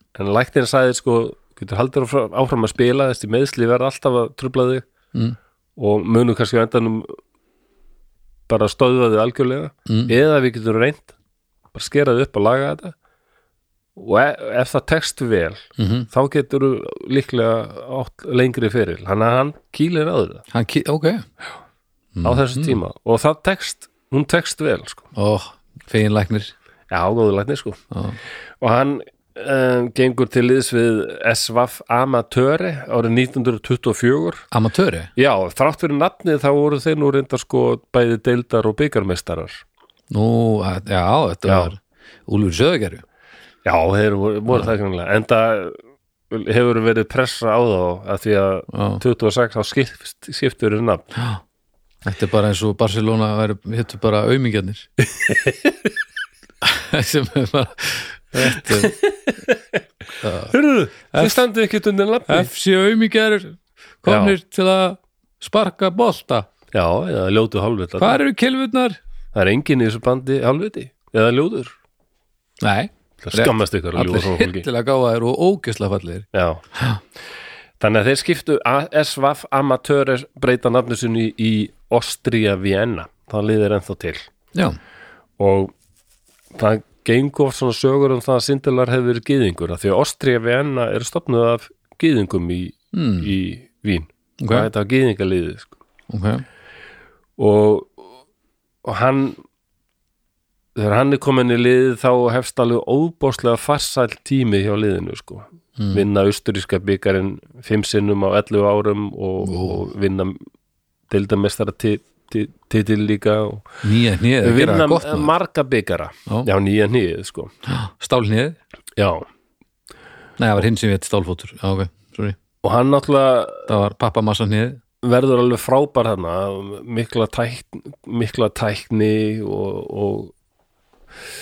en læknir sagði sko, getur haldur áfram- áfram að spila þessi meðsli verða alltaf að trubla þig Mm. og munu kannski á endanum bara stöðva þig algjörlega Mm. eða við getum reynd bara skera þig upp og laga þetta og e ef það tekst vel mhm. þá getur þú líklega átt lengri fyrir hann, hann kýlir aður það hann kýr, ok á þessu tíma og það tekst, hún tekst vel sko. ó, feginlæknir já, góðulætni sko Já. og hann um, gengur til liðs við SVAF Amatöri árið 1924 amatöri, já, þrátt fyrir nafnið þá voru þeir nú reyndar sko bæði deildar og byggarmeistarar nú, að- já, þetta Já. var Úlfur Söðagerju já, þeir voru, voru það kannlega en það hefur verið pressa á þá að því að Já. 26 þá skipt, skiptur er nafn þetta er bara eins og Barcelona væri, héttu bara aumingjarnir sem er bara þetta er Hörru, þið standið ekki undir nafni FC aumingjarnir komnir til að sparka bolta Já, eða ljótu hálfvitar hvað eru kelvurnar? Það er enginn í þessu bandi hálfviti Eða ljóður nei, Það Rétt. skammast ykkur að ljóða allir svona fólki hittilega gáðaðir og ógisla fallir Já Þannig að þeir skiptu SVAF Amatörer breyta nafnu sinni í Ostria Vienna Það liðir ennþá til já, og það gengur svona sögur um það að Sindelar hefur verið gýðingur af því að Ostria Vienna er stopnuð af gýðingum í, í Vín Hmm. Ok. Það heita gýðingaliðið sko. ok og, og hann þegar hann er komin í liðið þá hefst alveg óbóðslega farsæl tími hjá liðinu sko Mm. vinna austuríska byggarinn fimm sinnum á 11 árum og, og vinna deildamestara titil líka og nýja hnið, gera vinna það gott maður. marga byggara Já. já, nýja nýið sko stál hnið, já, nei það var hinn sem við þetta stálfótur já, ok, sorry, og hann náttúrulega það var pappamassa hnið verður alveg frábær þarna mikla, tækn, mikla tækni og, og